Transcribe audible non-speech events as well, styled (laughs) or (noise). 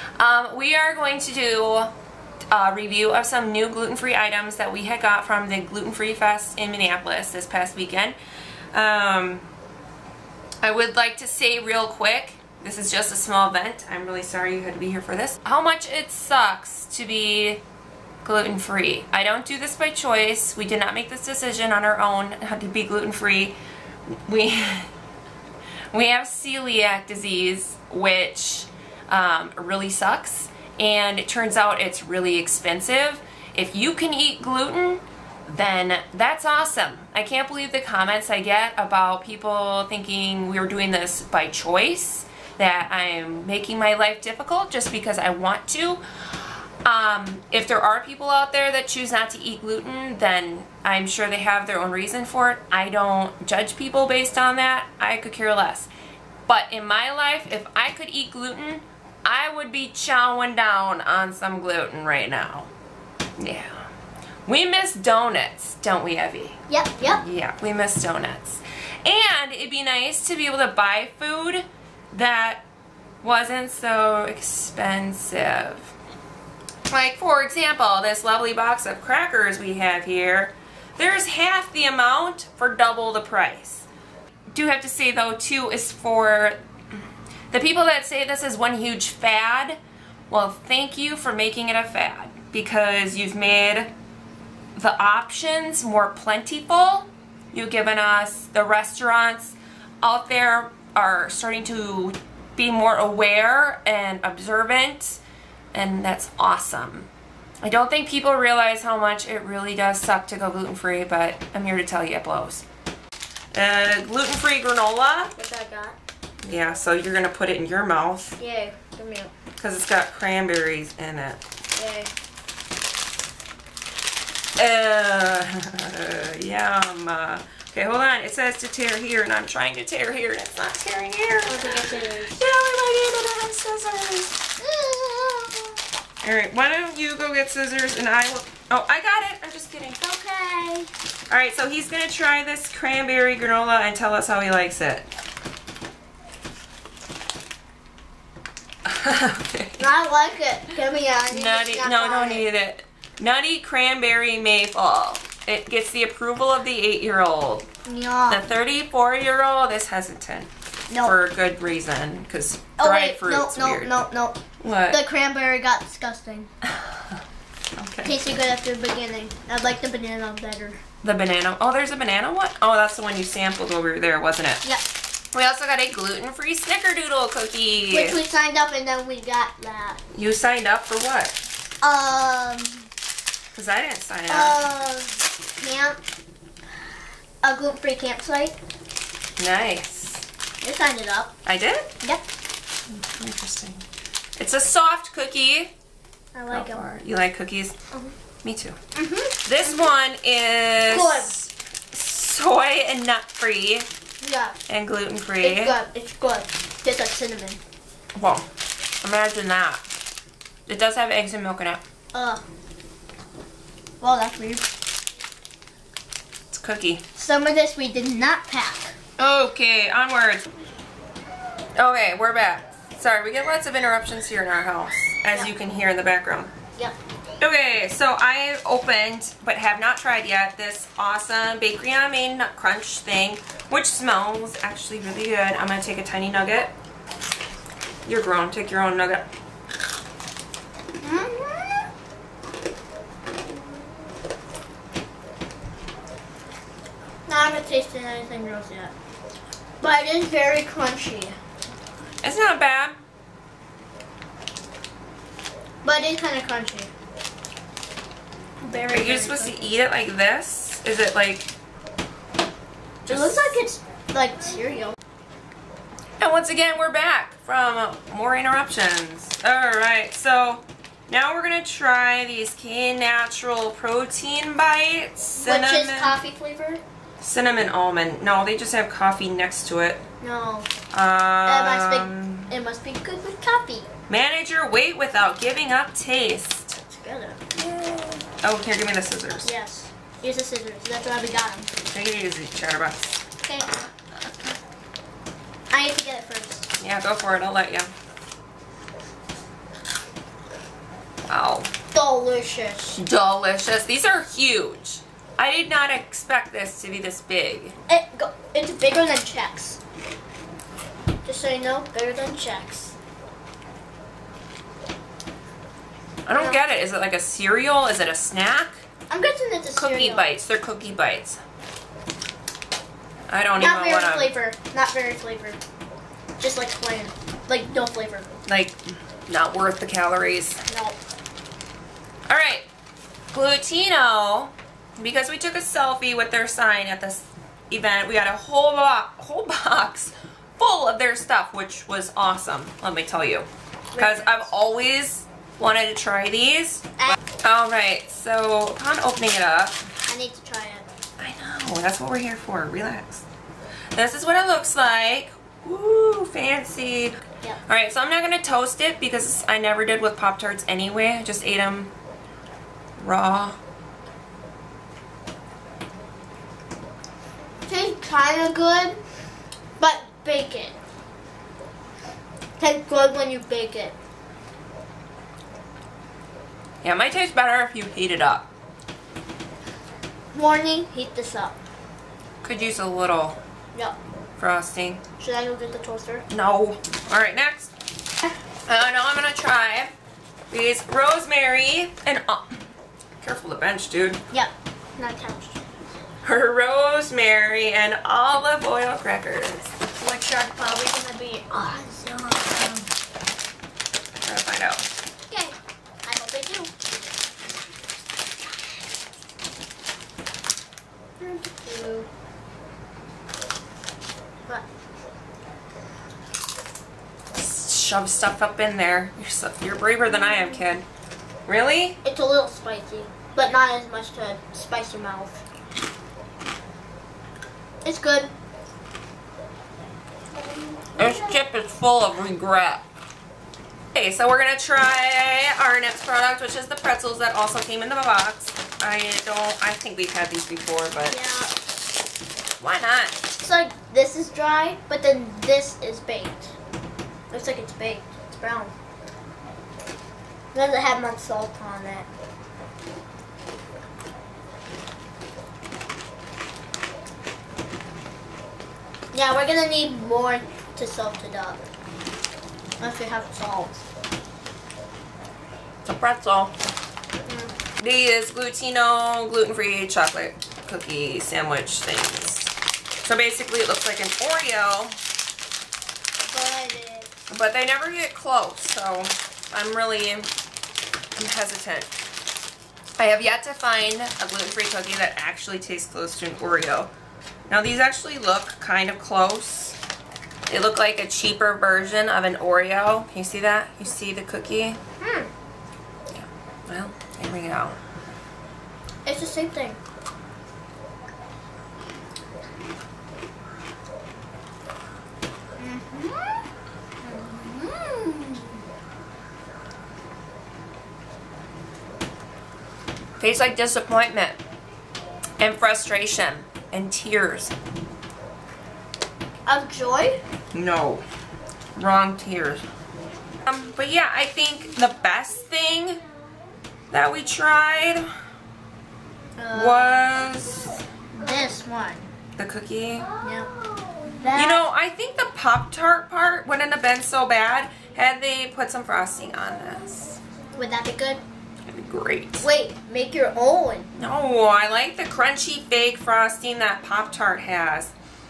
Um, we are going to do a review of some new gluten-free items that we had got from the Gluten Free Fest in Minneapolis this past weekend. Um, I would like to say real quick, this is just a small event. I'm really sorry you had to be here for this. How much it sucks to be gluten-free. I don't do this by choice. We did not make this decision on our own how to be gluten-free. We (laughs) we have celiac disease, which um, really sucks, and it turns out it's really expensive. If you can eat gluten, then that's awesome. I can't believe the comments I get about people thinking we are doing this by choice, that I'm making my life difficult just because I want to. Um, if there are people out there that choose not to eat gluten, then I'm sure they have their own reason for it. I don't judge people based on that. I could care less. But in my life, if I could eat gluten, I would be chowing down on some gluten right now. Yeah. We miss donuts, don't we, Evie? Yep, yep. Yeah, we miss donuts. And it'd be nice to be able to buy food that wasn't so expensive. Like, for example, this lovely box of crackers we have here, there's half the amount for double the price. Do have to say, though, too, is for the people that say this is one huge fad, well, thank you for making it a fad because you've made the options more plentiful. You've given us the restaurants out there are starting to be more aware and observant and that's awesome. I don't think people realize how much it really does suck to go gluten-free, but I'm here to tell you it blows. Uh, gluten-free granola. What I got? Yeah, so you're going to put it in your mouth Yeah, because it's got cranberries in it. Yay. Uh, (laughs) yum. Uh, okay, hold on. It says to tear here, and I'm trying to tear here, and it's not tearing here. Want to get? Yeah, we might to have scissors. All right, why don't you go get scissors, and I will. Oh, I got it. I'm just kidding. Okay. All right, so he's gonna try this cranberry granola and tell us how he likes it. okay. (laughs) I like it. Give me Nutty, no, don't need it. Nutty cranberry maple. It gets the approval of the eight-year-old. Yeah. The 34-year-old is hesitant No. for a good reason, because oh dried wait, no, fruit's no, weird. no, no. What? The cranberry got disgusting. (laughs) okay. Tasted good at the beginning. I like the banana better. The banana. Oh, there's a banana one? Oh, that's the one you sampled over there, wasn't it? Yep. We also got a gluten-free snickerdoodle cookie. Which we signed up and then we got that. You signed up for what? Um. Because I didn't sign up. Uh, camp. A gluten-free campsite. nice. You signed it up. I did? Yep. Interesting. It's a soft cookie. I like them. far? You like cookies? Mhm. Me too. Mhm. This one is Good. soy and nut free Yeah. and gluten free. It's good. It's good. Tastes like cinnamon. Well, imagine that. It does have eggs and milk in it. Uh. Well, that's weird. It's a cookie. Some of this we did not pack. Okay, onwards. Okay, we're back. Sorry, we get lots of interruptions here in our house, as you can hear in the background. Yep. Okay, so I opened, but have not tried yet, this awesome Bakery on Main Nut Crunch thing, which smells actually really good. I'm going to take a tiny nugget. You're grown. Take your own nugget. Mm-hmm. No, I haven't tasted anything gross yet. But it is very crunchy. It's not bad. But it is kind of crunchy. Very, Are you supposed to eat it like this? Is it like... It looks like it's like cereal. And once again, we're back from more interruptions. Alright, so now we're going to try these K Natural Protein Bites. Which is coffee flavored? Cinnamon almond. No, they just have coffee next to it. No. Um, It must Um, be. It must be good with coffee. manage your weight without giving up taste. It's good. Oh, here, give me the scissors. Yes. Here's the scissors. That's why we got them. Take it easy, Chatterbox. Okay. I need to get it first. Yeah, go for it. I'll let you. Wow. Delicious. Delicious. These are huge. I did not expect this to be this big. It go, it's bigger than Chex. Just so you know, bigger than Chex. I don't get it. Is it like a cereal? Is it a snack? I'm guessing it's a Cookie cereal. bites. They're cookie bites. I don't Not even very want to flavor. Not very flavor. Just like plain. Like no flavor. like not worth the calories. No. All right, Glutino, because we took a selfie with their sign at this event, we got a whole bo- whole box full of their stuff, which was awesome. Let me tell you, because I've always wanted to try these. Ah. All right, so upon opening it up, I need to try it. I know that's what we're here for. Relax. This is what it looks like. Woo, fancy. Yep. All right, so I'm not gonna toast it because I never did with Pop Tarts anyway. I just ate them raw. Tastes kind of good, but bake it. Tastes good when you bake it. Yeah, it might taste better if you heat it up. Warning, heat this up. Could use a little Yep. frosting. Should I go get the toaster? No. All right, next. (laughs) Uh, now I'm gonna try these rosemary and uh, careful the bench, dude. Yep. Not couch. Her rosemary and olive oil crackers. Which are probably gonna be awesome. Try to find out. Okay. I hope they do. Shove stuff up in there. You're so, you're braver than I am, kid. Really? It's a little spicy, but not as much to spice your mouth. It's good. This chip is full of regret. Okay, so we're gonna try our next product, which is the pretzels that also came in the box. I don't, I think we've had these before, but Yeah. why not? It's like this is dry, but then this is baked. Looks like it's baked. It's brown. It Doesn't have much salt on it. Yeah, we're gonna need more to salt it up. Unless we have salt. It's a pretzel. Mm. These Glutino gluten-free chocolate cookie sandwich things. So basically it looks like an Oreo, But but they never get close, so I'm really I'm hesitant. I have yet to find a gluten-free cookie that actually tastes close to an Oreo. Now these actually look kind of close. They look like a cheaper version of an Oreo. Can you see that? You see the cookie? Hmm. Yeah. Well, there we go. It's the same thing. Tastes like disappointment and frustration and tears. Of joy? No. Wrong tears. Um, but yeah, I think the best thing that we tried Uh, was this one. the cookie. Yep. You know, I think the Pop Tart part wouldn't have been so bad had they put some frosting on this. would that be good? Be great. Wait, make your own. No, I like the crunchy fake frosting that Pop Tart has.